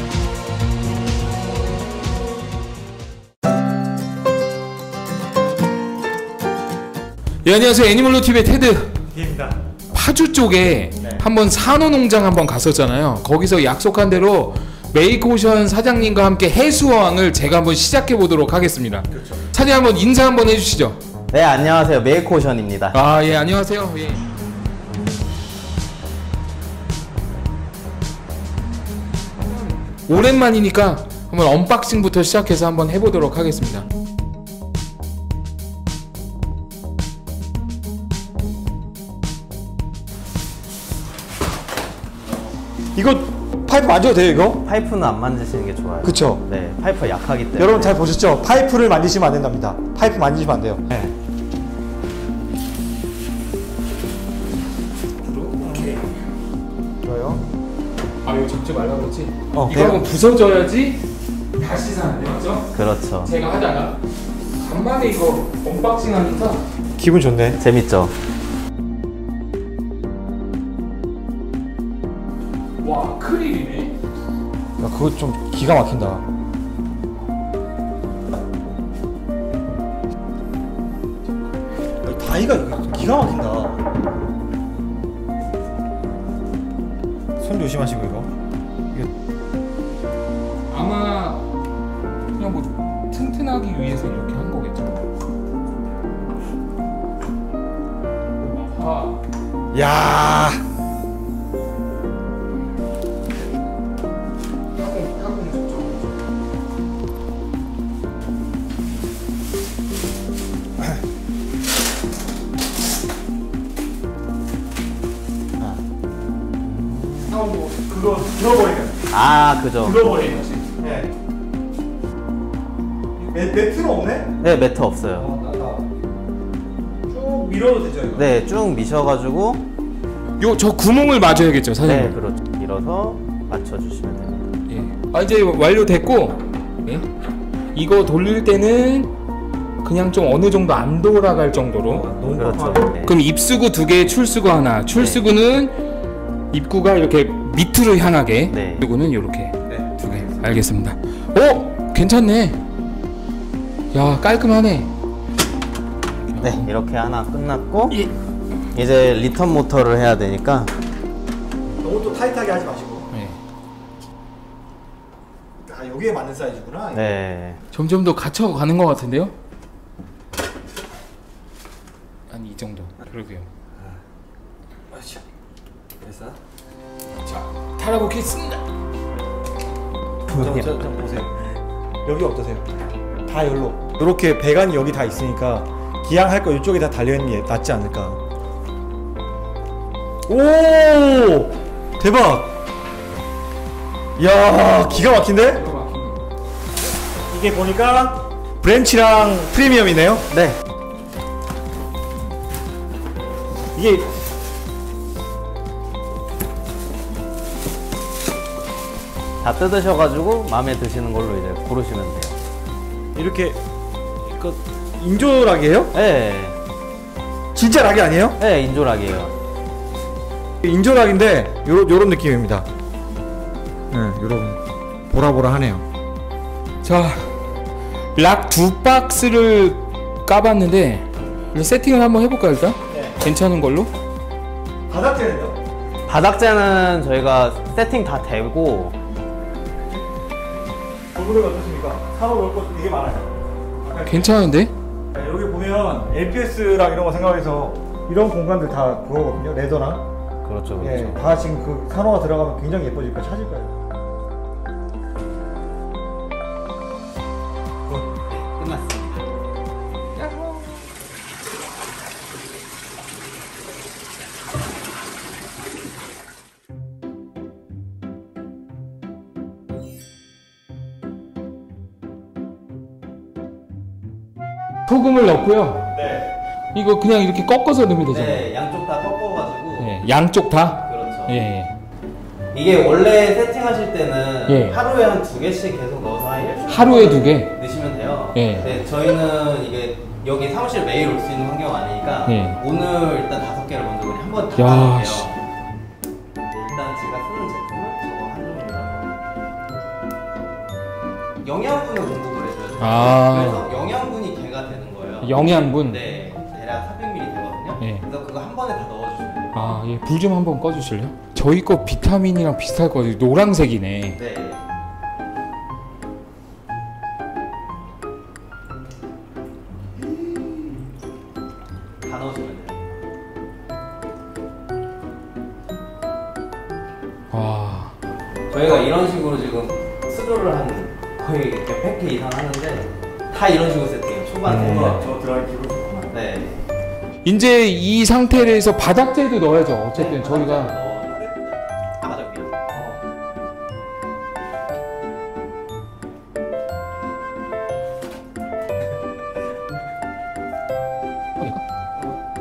예 안녕하세요 애니멀로 TV의 테드 입니다. 파주 쪽에 네. 한번 산호 농장 한번 갔었잖아요. 거기서 약속한 대로 메이크오션 사장님과 함께 해수어항을 제가 한번 시작해 보도록 하겠습니다. 그렇죠. 사장님 한번 인사 한번 해주시죠. 네 안녕하세요 메이크오션입니다 아 예 안녕하세요. 예. 오랜만이니까 한번 언박싱부터 시작해서 한번 해보도록 하겠습니다. 이거 파이프 만져도 돼요 이거? 파이프는 안 만지시는 게 좋아요 그쵸. 네 파이프 약하기 때문에 여러분 잘 보셨죠? 파이프를 만지시면 안 된답니다. 파이프 만지시면 안 돼요. 네. 좋아요. 아 이거 접지 말라고 그랬지? 어, 이거 돼요? 한번 부서져야지 다시 사는데 맞죠? 그렇죠 제가 하다가 간만에 이거 언박싱 하니까 기분 좋네. 재밌죠 그거 좀 기가 막힌다. 다이가 기가 막힌다. 손 조심하시고 이거. 이게 아마 그냥 뭐 튼튼하기 위해서 이렇게 한 거겠죠 아 야. 아, 뭐 그거 들어버리면. 아 그죠 들어버리는 거지. 네. 매, 매트는 없네? 네 매트 없어요 어, 나다. 쭉 밀어도 되죠 이거? 네쭉 미셔가지고 요 저 구멍을 맞아야겠죠, 네 사장님. 그렇죠 밀어서 맞춰주시면 됩니다 예. 아 이제 완료됐고 예? 이거 돌릴 때는 그냥 좀 어느 정도 안 돌아갈 정도로. 너무 그렇죠. 네. 그럼 입수구 두 개, 출수구 하나. 출수구는 입구가 이렇게 밑으로 향하게. 네. 입구는 이렇게 네. 두 개. 알겠습니다. 오, 괜찮네. 야 깔끔하네. 네 이렇게 하나 끝났고 예. 이제 리턴 모터를 해야 되니까 너무 또 타이트하게 하지 마시고. 예. 아 여기에 맞는 사이즈구나. 네 점점 더 갇혀 가는 것 같은데요? 자, 달아보겠습니다. 저, 저, 좀 보세요. 여기 어떠세요? 다 열로. 이렇게 배관이 여기 다 있으니까 기양 할거 이쪽에 다 달려 있는 게 낫지 않을까. 오! 대박! 이야, 기가 막힌데? 이게 보니까 브랜치랑 프리미엄이네요. 네. 이게 다 뜯으셔가지고 마음에 드시는 걸로 이제 고르시면 돼요 이렇게 그 인조락이에요? 네, 진짜 락이 아니에요? 네 인조락이에요 인조락인데 요런 요런 느낌입니다. 네, 요런 보라보라하네요. 자, 락 두 박스를 까봤는데 세팅을 한번 해볼까 일단? 네. 괜찮은 걸로? 바닥재는요? 바닥재는 저희가 세팅 다 되고 도구를 어떻습니까? 사로 넣을 것 되게 많아요. 괜찮은데? 네, 여기 보면 LPS랑 이런 거 생각해서 이런 공간들 다 그거거든요. 레더나. 그렇죠 그렇죠 예, 다 지금 그 산호가 들어가면 굉장히 예뻐질 거예요. 찾을 거예요. 소금을 넣고요. 네. 이거 그냥 이렇게 꺾어서 넣으면 되잖아요. 네 양쪽 다 꺾어가지고 예, 양쪽 다. 그렇죠 예, 예. 이게 원래 세팅하실 때는 예. 하루에 한 두 개씩 계속 넣어서 한 일주일 하루에 두 개? 넣으시면 돼요. 예. 근데 저희는 이게 여기 사무실 매일 올 수 있는 환경 아니니까 예. 오늘 일단 다섯 개를 먼저 그냥 한번 야, 닫아볼게요. 씨. 네, 일단 제가 쓰는 제품은 저거 한 종입니다. 영양분을 공급을 해줘야 돼요. 아. 그래서 영양 영양분. 네, 대략 400ml 아, 예, 불 좀 한번 꺼주실래요? 저희 거 비타민이랑 비슷할 거예요. 노란색이네. 네. 다 넣으시면 돼요. 와, 저희가 이런 식으로 지금 수조를 한 거의 이렇게 100개 이상 하는데 다 이런 식으로 세팅해요. 초반 음. 저 들어가기 기분 좋구만. 네. 이제 이 상태에서 바닥재도 넣어야죠. 어쨌든 네, 저희가.